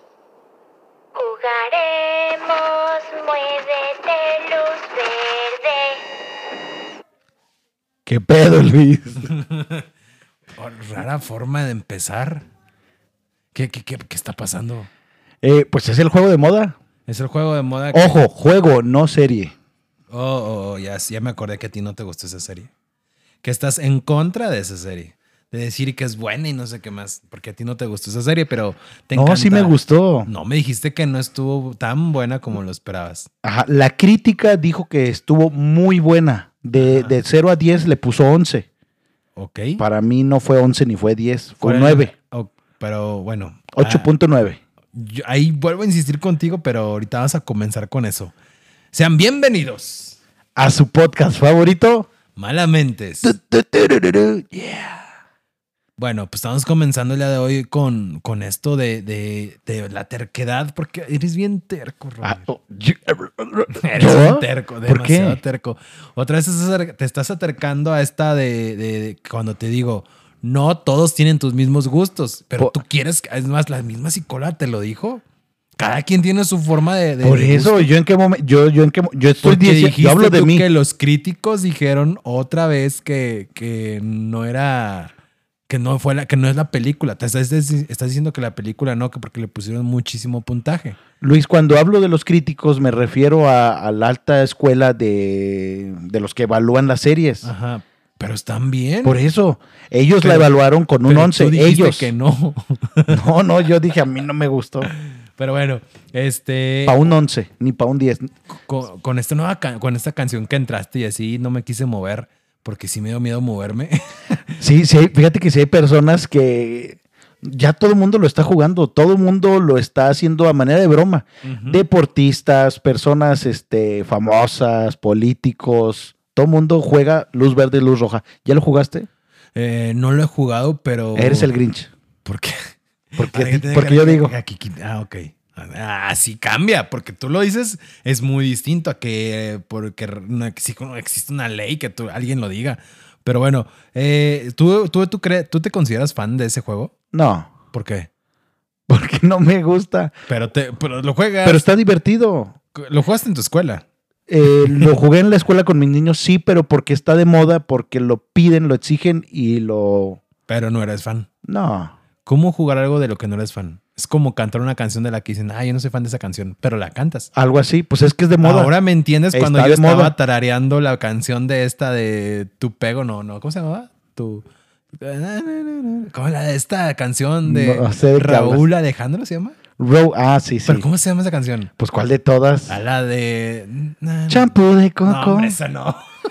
Jugaremos, muévete, luz verde. ¿Qué pedo, Luis? Oh, rara forma de empezar. ¿Qué, qué, qué, qué está pasando? Eh, pues es el juego de moda. Es el juego de moda. que- Ojo, juego, no serie. Oh, oh, oh, ya, ya me acordé que a ti no te gustó esa serie. Que estás en contra de esa serie. De decir que es buena y no sé qué más. Porque a ti no te gustó esa serie, pero te No, sí me encanta. gustó. No, me dijiste que no estuvo tan buena como lo esperabas. Ajá, La crítica dijo que estuvo muy buena. De, de 0 a 10 le puso 11. ¿Ok? Para mí no fue 11 ni fue 10, ¿Cuál fue era- 9. oh, pero bueno. ah, 8.9. yo- ahí vuelvo a insistir contigo, pero ahorita vas a comenzar con eso. Sean bienvenidos. A su podcast favorito. Malamentes. Tu, tu, turururu, yeah. Bueno, pues estamos comenzando el día de hoy con, con esto de, de- de la terquedad, porque eres bien terco, Ah, Robert. oh, yo- Eres Ah, ¿Yo? un terco, ¿Por qué? demasiado terco. Otra vez estás acer- te estás acercando a esta de, de- de cuando te digo, no todos tienen tus mismos gustos, pero Por- tú quieres, es más, la misma psicóloga te lo dijo. Cada quien tiene su forma de... de- Por de eso, gusto. yo en qué momento, yo, yo en qué, mo- yo estoy Porque diciendo, dijiste yo hablo de tú mí. que los críticos dijeron otra vez que, que no era que no fue la que no es la película. Te estás, deci- estás diciendo que la película no, que porque le pusieron muchísimo puntaje. Luis, cuando hablo de los críticos me refiero a, a la alta escuela de, de los que evalúan las series. Ajá. Pero están bien. Por eso, ellos Ah. Pero- la evaluaron con un Pero tú 11, dijiste ellos. que no. No, no, yo dije, a mí no me gustó. Pero bueno, este Pa' un 11, ni pa' un 10. con, con esta nueva can- con esta canción que entraste y así no me quise mover porque sí me dio miedo moverme. Sí, sí, hay- fíjate que sí hay personas que ya todo el mundo lo está jugando, todo el mundo lo está haciendo a manera de broma. Deportistas, personas este, famosas, políticos, todo el mundo juega luz verde y luz roja. ¿Ya lo jugaste? Eh, no lo he jugado, pero Eres el Grinch. ¿Por qué? Porque, Ah, ti- tiene porque que- yo digo, aquí- aquí- ah, ok. Ah, Así cambia, porque tú lo dices, es muy distinto a que eh, porque no exi- no existe una ley que tú- alguien lo diga. Pero bueno, eh, ¿tú, tú, tú, cre- ¿tú te consideras fan de ese juego? no, ¿Por qué? porque no me gusta. Pero, te, pero lo juegas, Pero está divertido. lo jugaste en tu escuela. Eh, lo jugué en la escuela con mis niños, sí, pero porque está de moda, porque lo piden, lo exigen y lo... Pero no eres fan. No. ¿Cómo jugar algo de lo que no eres fan? Es como cantar una canción de la que dicen, ah, yo no soy fan de esa canción, pero la cantas. Algo así, pues es que es de moda. Ahora me entiendes Está cuando yo de estaba moda. tarareando la canción de esta de Tu Pego, no, no, ¿cómo se llamaba? Tu. ¿Cómo la de esta canción de No sé de qué Raúl Alejandro se llama? Ro- ah, sí, sí. ¿Pero cómo se llama esa canción? Pues cuál de todas. A la de. Champú de coco. No, hombre, esa no.